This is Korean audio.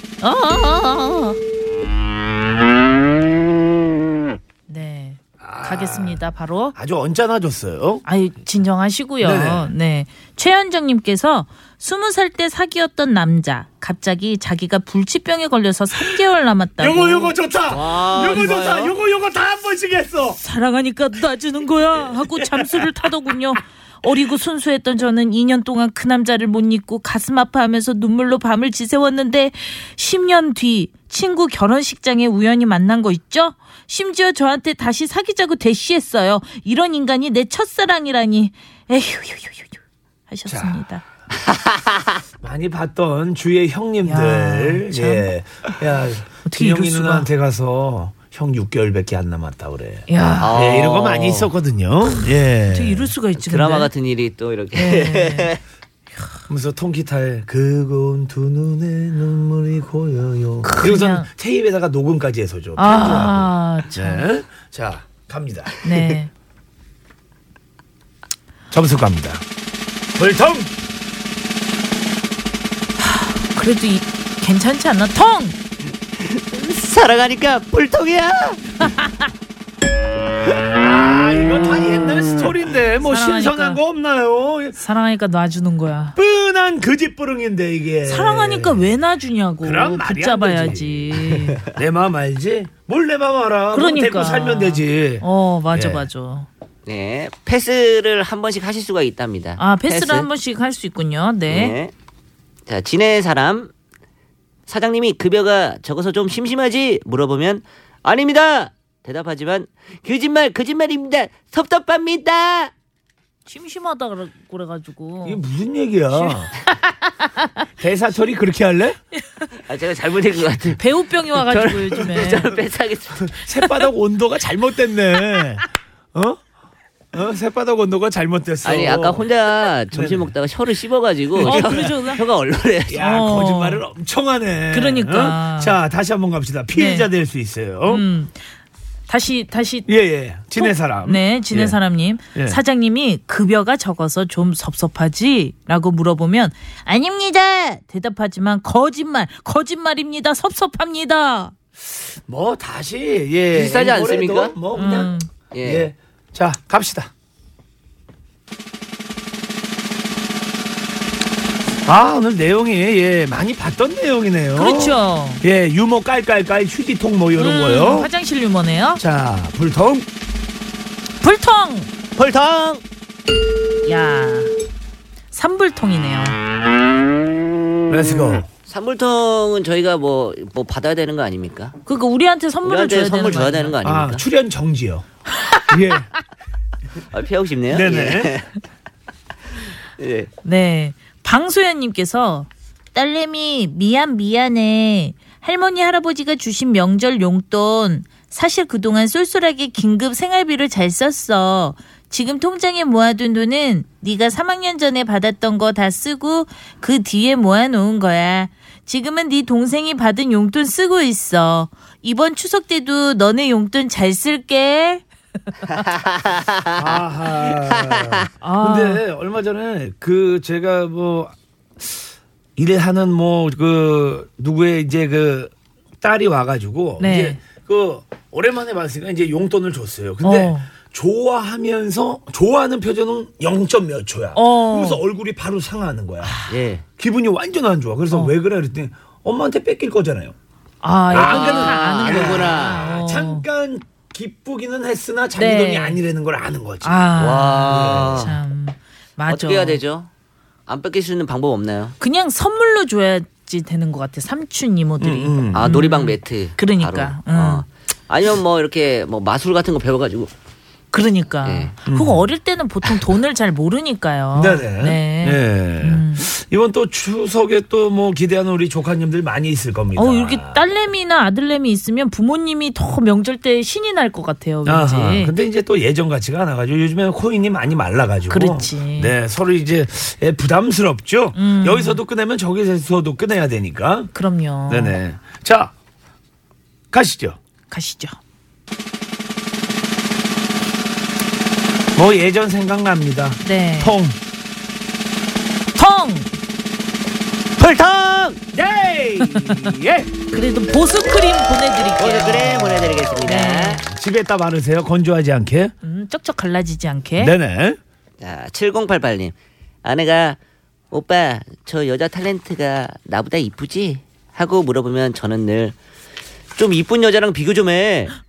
어. 어, 어. 네. 가겠습니다. 바로. 아주 언짢아졌어요. 아유 진정하시고요. 네네. 네 최현정님께서 스무 살 때 사귀었던 남자 갑자기 자기가 불치병에 걸려서 3개월 남았다고. 요거 요거 좋다. 와, 요거 좋다. 좋아요. 요거 요거 다 한 번씩 했어. 사랑하니까 놔주는 거야 하고 잠수를 타더군요. 어리고 순수했던 저는 2년 동안 그 남자를 못 잊고 가슴 아파하면서 눈물로 밤을 지새웠는데 10년 뒤 친구 결혼식장에 우연히 만난 거 있죠? 심지어 저한테 다시 사귀자고 대시했어요. 이런 인간이 내 첫사랑이라니. 에휴유유유 하셨습니다. 많이 봤던 주위의 형님들. 야, 참. 예. 야 어떻게 이럴 진영이 수가. 누나한테 가서 형 6개월밖에 안 남았다 그래. 야. 예, 이런 거 많이 있었거든요. 예. 어떻게 이럴 수가 있지? 드라마 근데? 같은 일이 또 이렇게. 네. 하면서 통기타에 그건 두 눈에 눈물이 고여요. 그리고선 테이프에다가 녹음까지 해서 좀. 아, 참. 네. 자 갑니다. 네. 점수 갑니다. 불통. 그래도 이, 괜찮지 않나? 통! 사랑하니까 불통이야. 아 이거 다 옛날 스토리인데 뭐 음. 사랑하니까. 신선한 거 없나요? 사랑하니까 놔주는 거야. 뻔한 거짓부릉인데 이게. 네. 사랑하니까 왜 놔주냐고 그럼 말이 안 붙잡아야지. 내 마음 알지? 뭘 내 마음 알아? 그럼 그러니까. 데리고 살면 되지. 어 맞아 예. 맞아. 네, 패스를 한 번씩 하실 수가 있답니다. 아 패스를 패스. 한 번씩 할 수 있군요. 네. 네. 자, 지네 사람 사장님이 급여가 적어서 좀 심심하지 물어보면 아닙니다. 대답하지만 거짓말 거짓말입니다. 섭섭합니다. 심심하다 그래- 그래가지고. 이게 무슨 얘기야? 대사 처리 그렇게 할래? 아, 제가 잘못된 것 같아요. 배우병이 와가지고 요즘에. 어, 저는 그렇죠. 패스하겠습니다. 새바닥 온도가 잘못됐네. 어? 어? 새바닥 온도가 잘못됐어. 아니, 아까 혼자 점심 먹다가 혀를 씹어가지고 어, 혀가, 그러죠, 그럼? 혀가 얼얼해서 야 어. 거짓말을 엄청 하네. 그러니까. 네. 어? 자 다시 한번 갑시다. 피해자 될 수 있어요. 음. 다시 다시 예예 지네 통- 사람 네 지네 예. 사람님 예. 사장님이 급여가 적어서 좀 섭섭하지라고 물어보면 아닙니다 대답하지만 거짓말 거짓말입니다 섭섭합니다 뭐 다시 예 비싸지 올해도 않습니까? 뭐 음. 그냥 예. 자 갑시다. 아 오늘 내용이 예 많이 봤던 내용이네요. 그렇죠. 음, 예 유머 깔깔깔 휴지통 뭐 이런 거요. 화장실 유머네요 자 불통 불통 불통 야 삼불통이네요 렛츠고 산불통은 저희가 뭐, 뭐 받아야 되는 거 아닙니까? 그러니까 우리한테 선물을 우리한테 줘야 선물 되는 줘야 되는 거 아닙니까? 아 출연 정지요. 예. 아, 피하고 싶네요. 네네. 예. 예. 네. 방소연님께서 딸내미 미안 미안해. 할머니 할아버지가 주신 명절 용돈 사실 그동안 쏠쏠하게 긴급 생활비를 잘 썼어. 지금 통장에 모아둔 돈은 네가 3학년 전에 받았던 거 다 쓰고 그 뒤에 모아놓은 거야. 지금은 네 동생이 받은 용돈 쓰고 있어. 이번 추석 때도 너네 용돈 잘 쓸게. 아하. 근데 얼마 전에 그 제가 뭐 일하는 뭐 그 누구의 이제 그 딸이 와가지고 네. 이제 그 오랜만에 봤으니까 이제 용돈을 줬어요. 근데 어. 좋아하면서 좋아하는 표정은 0점 몇 초야. 어. 그래서 얼굴이 바로 상하는 거야. 예. 기분이 완전 안 좋아. 그래서 왜 그래 그랬더니 엄마한테 뺏길 거잖아요. 아, 안 이거 다 아는 거구나. 어. 잠깐 기쁘기는 했으나 자기 네. 돈이 아니라는 걸 아는 거지. 아, 와. 어. 참. 맞아. 어떻게 해야 되죠? 안 뺏길 수 있는 방법 없나요? 그냥 선물로 줘야지 되는 것 같아. 삼촌 음, 이모들이. 아 놀이방 매트. 그러니까. 바로. 음. 어. 아니면 뭐 이렇게 뭐 마술 같은 거 배워가지고. 그러니까. 예. 그거 어릴 때는 보통 돈을 잘 음. 모르니까요. 네네. 네. 예. 이번 또 추석에 또 뭐 기대하는 우리 조카님들 많이 있을 겁니다. 어 이렇게 딸내미나 아들내미 있으면 부모님이 더 명절 때 신이 날 것 같아요. 왠지. 아하, 근데 이제 또 예전 같지가 않아가지고 요즘에는 코인이 많이 말라가지고. 그렇지. 음. 네, 서로 이제 예, 부담스럽죠. 여기서도 끊으면 저기서도 끊어야 되니까. 그럼요. 네네. 자, 가시죠. 가시죠. 뭐 예전 생각납니다. 네. 통. 텅. 펄탕. 네. 예. 그래도 보스 크림 보내드릴게요. 오늘 그래 보내드리겠습니다. 네. 집에다 바르세요. 건조하지 않게. 음, 쩍쩍 갈라지지 않게. 네네. 자 7088님 아내가 오빠 저 여자 탤런트가 나보다 이쁘지? 하고 물어보면 저는 늘 좀 이쁜 여자랑 비교 좀 해.